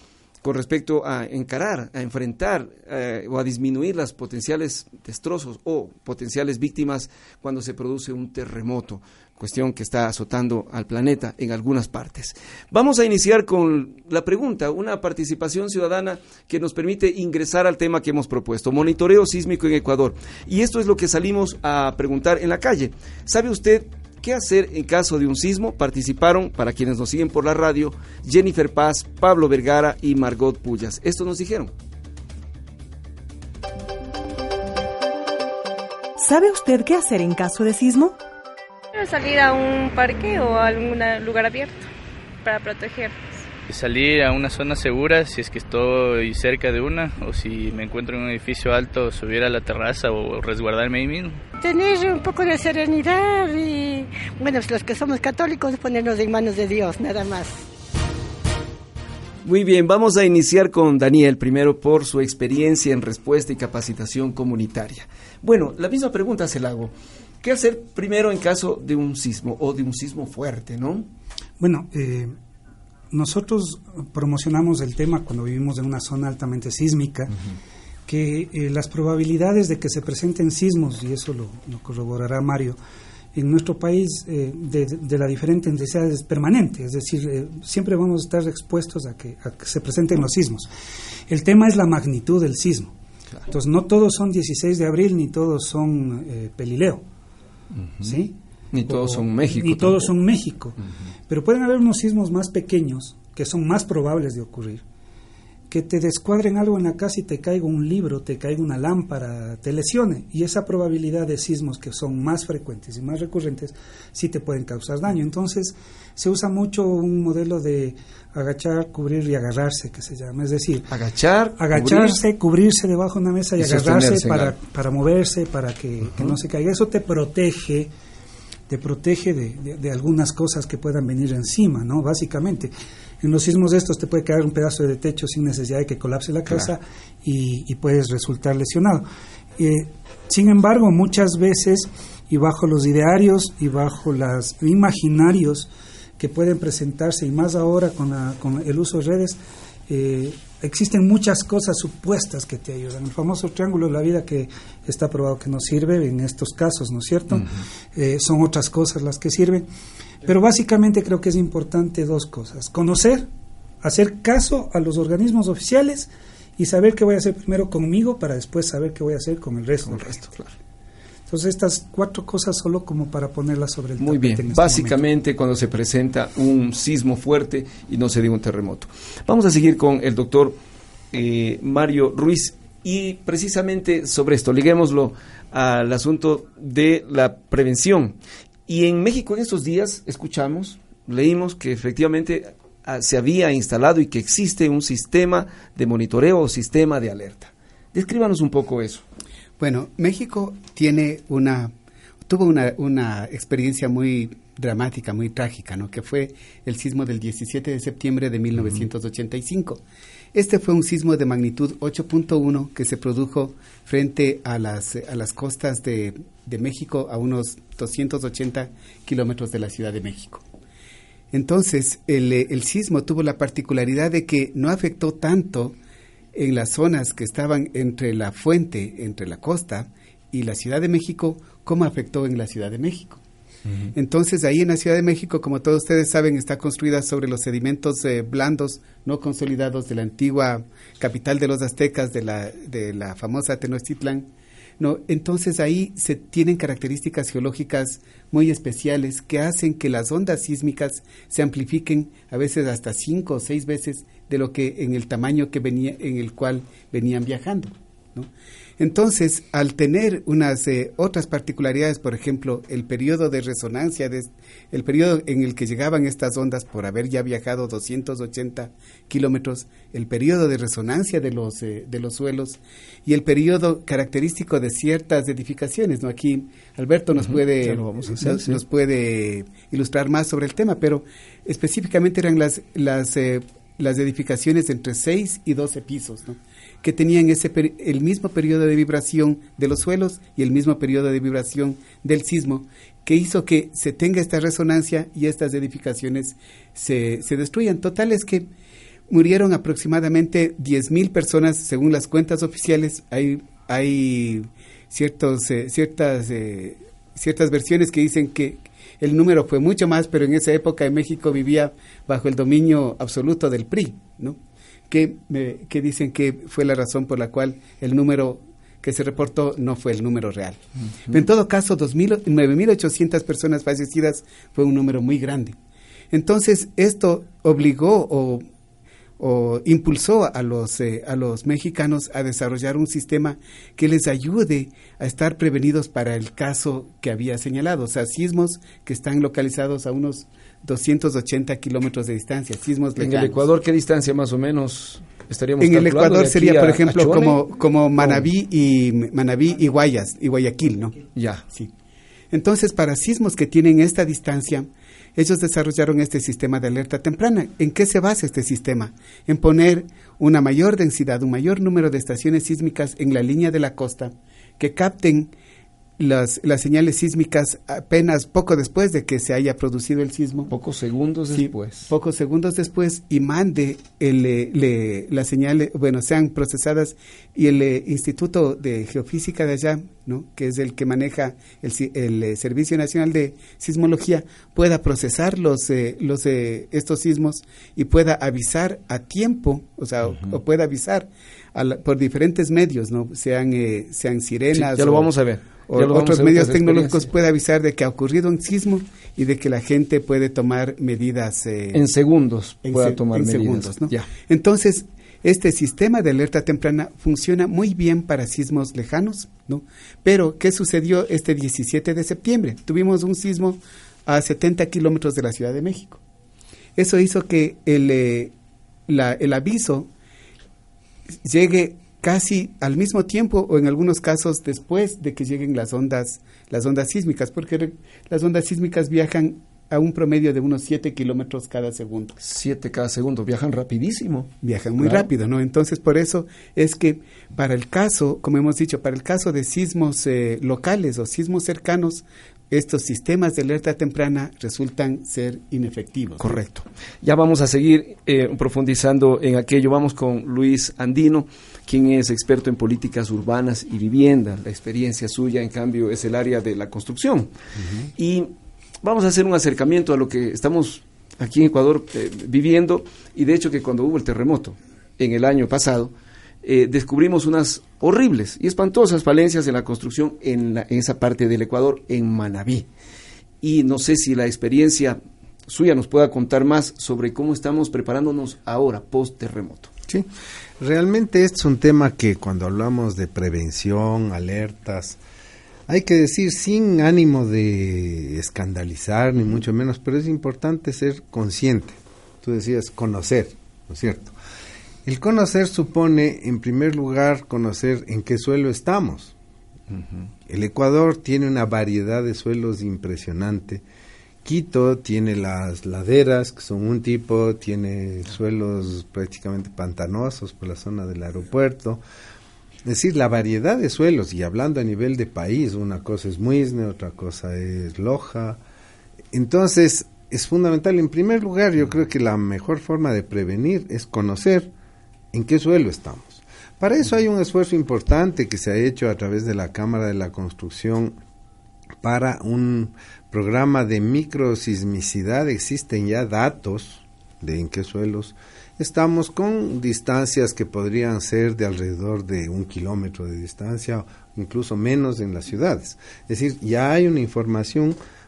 con respecto a encarar, a enfrentar eh, o a disminuir las potenciales destrozos o potenciales víctimas cuando se produce un terremoto, cuestión que está azotando al planeta en algunas partes. Vamos a iniciar con la pregunta, una participación ciudadana que nos permite ingresar al tema que hemos propuesto, monitoreo sísmico en Ecuador. Y esto es lo que salimos a preguntar en la calle. ¿Sabe usted ¿Qué hacer en caso de un sismo? Participaron, para quienes nos siguen por la radio, Jennifer Paz, Pablo Vergara y Margot Pullas. Esto nos dijeron. ¿Sabe usted qué hacer en caso de sismo? Salir a un parque o a algún lugar abierto para proteger salir a una zona segura si es que estoy cerca de una o si me encuentro en un edificio alto subir a la terraza o resguardarme ahí mismo. Tener un poco de serenidad y bueno, los que somos católicos ponernos en manos de Dios, nada más. Muy bien, vamos a iniciar con Daniel primero por su experiencia en respuesta y capacitación comunitaria. Bueno, la misma pregunta se la hago. ¿Qué hacer primero en caso de un sismo o de un sismo fuerte, no? Bueno, eh, nosotros promocionamos el tema cuando vivimos en una zona altamente sísmica, que eh, las probabilidades de que se presenten sismos, y eso lo, corroborará Mario, en nuestro país eh, de, la diferente intensidad es permanente, es decir, eh, siempre vamos a estar expuestos a que, se presenten los sismos. El tema es la magnitud del sismo. Entonces, no todos son 16 de abril ni todos son Pelileo. ¿sí? Ni todos son México. Ni todos son México. Pero pueden haber unos sismos más pequeños que son más probables de ocurrir. Que te descuadren algo en la casa y te caiga un libro, te caiga una lámpara, te lesione. Y esa probabilidad de sismos que son más frecuentes y más recurrentes sí te pueden causar daño. Entonces se usa mucho un modelo de agachar, cubrir y agarrarse, que se llama. Es decir, agachar, agacharse, cubrirse debajo de una mesa y, agarrarse para, para, moverse, para que, que no se caiga. Eso te protege te protege de, de, algunas cosas que puedan venir encima, ¿no? Básicamente, en los sismos estos te puede caer un pedazo de techo sin necesidad de que colapse la casa y, puedes resultar lesionado. Eh, sin embargo, muchas veces, y bajo los idearios y bajo los imaginarios que pueden presentarse, y más ahora con, con el uso de redes, eh, existen muchas cosas supuestas que te ayudan. El famoso triángulo de la vida que está probado que no sirve en estos casos, ¿no es cierto? Eh, son otras cosas las que sirven. Pero básicamente creo que es importante dos cosas. Conocer, hacer caso a los organismos oficiales y saber qué voy a hacer primero conmigo para después saber qué voy a hacer con el resto. Con el resto, claro. Entonces estas cuatro cosas solo como para ponerlas sobre el Muy bien, este básicamente cuando se presenta un sismo fuerte y no se diga un terremoto. Vamos a seguir con el doctor eh, Mario Ruiz y precisamente sobre esto, liguémoslo al asunto de la prevención. Y en México en estos días escuchamos, leímos que efectivamente ah, se había instalado y que existe un sistema de monitoreo o sistema de alerta. Descríbanos un poco eso. Bueno, México tiene una, tuvo una, una experiencia muy dramática, muy trágica, ¿no? que fue el sismo del 17 de septiembre de 1985. Este fue un sismo de magnitud 8.1 que se produjo frente a las, a las costas de, de México, a unos 280 kilómetros de la Ciudad de México. Entonces, el, el sismo tuvo la particularidad de que no afectó tanto en las zonas que estaban entre la fuente, entre la costa y la Ciudad de México, cómo afectó en la Ciudad de México. Entonces, ahí en la Ciudad de México, como todos ustedes saben, está construida sobre los sedimentos eh, blandos no consolidados de la antigua capital de los aztecas, de la, de la famosa Tenochtitlán. No, entonces ahí se tienen características geológicas muy especiales que hacen que las ondas sísmicas se amplifiquen a veces hasta cinco o seis veces de lo que en el tamaño que venía, en el cual venían viajando. Entonces, al tener unas eh, otras particularidades, por ejemplo, el periodo de resonancia, de, el periodo en el que llegaban estas ondas por haber ya viajado 280 kilómetros, el periodo de resonancia de los, eh, de los suelos y el periodo característico de ciertas edificaciones. ¿no? Aquí Alberto nos, puede, nos, puede ilustrar más sobre el tema, pero específicamente eran las, las, eh, las edificaciones entre 6 y 12 pisos. ¿no? Que tenían ese el mismo periodo de vibración de los suelos y el mismo periodo de vibración del sismo, que hizo que se tenga esta resonancia y estas edificaciones se, se destruyan. Total es que murieron aproximadamente 10.000 personas según las cuentas oficiales. Hay, hay ciertos, eh, ciertas, eh, ciertas versiones que dicen que el número fue mucho más, pero en esa época en México vivía bajo el dominio absoluto del PRI, ¿no? Que, que dicen que fue la razón por la cual el número que se reportó no fue el número real. En todo caso, 9.800 personas fallecidas fue un número muy grande. Entonces, esto obligó o, o impulsó a los, eh, a los mexicanos a desarrollar un sistema que les ayude a estar prevenidos para el caso que había señalado, o sea, sismos que están localizados a unos 280 kilómetros de distancia, sismos lejanos. ¿En el Ecuador qué distancia más o menos estaríamos En el Ecuador sería, por ejemplo, como, como Manabí, y, Manabí y Guayas, y Guayaquil, ¿no? Ya. Sí. Entonces, para sismos que tienen esta distancia, ellos desarrollaron este sistema de alerta temprana. ¿En qué se basa este sistema? En poner una mayor densidad, un mayor número de estaciones sísmicas en la línea de la costa que capten las, las señales sísmicas apenas poco después de que se haya producido el sismo. Pocos segundos después. Pocos segundos después y mande el, le, las señales, bueno, sean procesadas y el eh, Instituto de Geofísica de allá, ¿no? que es el que maneja el, el eh, Servicio Nacional de Sismología, pueda procesar los, eh, los estos sismos y pueda avisar a tiempo, o sea, o, pueda avisar por diferentes medios, ¿no? sean, sean sirenas. ya lo vamos a ver o otros medios tecnológicos puede avisar de que ha ocurrido un sismo y de que la gente puede tomar medidas eh, en segundos pueda tomar medidas. ¿no? entonces este sistema de alerta temprana funciona muy bien para sismos lejanos no pero qué sucedió este 17 de septiembre tuvimos un sismo a 70 kilómetros de la Ciudad de México. Eso hizo que el, eh, la, el aviso llegue casi al mismo tiempo o en algunos casos después de que lleguen las ondas, las ondas sísmicas, porque las ondas sísmicas viajan a un promedio de unos 7 kilómetros cada segundo. 7 cada segundo, viajan rapidísimo. Viajan muy rápido, ¿no? Entonces, por eso es que para el caso, como hemos dicho, para el caso de sismos eh, locales o sismos cercanos, estos sistemas de alerta temprana resultan ser inefectivos. Correcto. Ya vamos a seguir eh, profundizando en aquello. Vamos con Luis Andino, quien es experto en políticas urbanas y vivienda. La experiencia suya, en cambio, es el área de la construcción. Y vamos a hacer un acercamiento a lo que estamos aquí en Ecuador eh, viviendo. Y de hecho que cuando hubo el terremoto en el año pasado, eh, descubrimos unas horribles y espantosas falencias en la construcción en, esa parte del Ecuador, en Manabí. Y no sé si la experiencia suya nos pueda contar más sobre cómo estamos preparándonos ahora, post terremoto. Sí, realmente este es un tema que cuando hablamos de prevención, alertas, hay que decir sin ánimo de escandalizar, ni mucho menos, pero es importante ser consciente. Tú decías conocer, ¿no es cierto? El conocer supone, en primer lugar, conocer en qué suelo estamos. El Ecuador tiene una variedad de suelos impresionante. Quito tiene las laderas, que son un tipo, tiene suelos prácticamente pantanosos por la zona del aeropuerto. Es decir, la variedad de suelos, y hablando a nivel de país, una cosa es Muisne, otra cosa es Loja. Entonces, es fundamental, en primer lugar, yo creo que la mejor forma de prevenir es conocer en qué suelo estamos. Para eso hay un esfuerzo importante que se ha hecho a través de la Cámara de la Construcción para un programa de microsismicidad. Existen ya datos de en qué suelos estamos con distancias que podrían ser de alrededor de un kilómetro de distancia, incluso menos en las ciudades. Es decir, ya hay una información,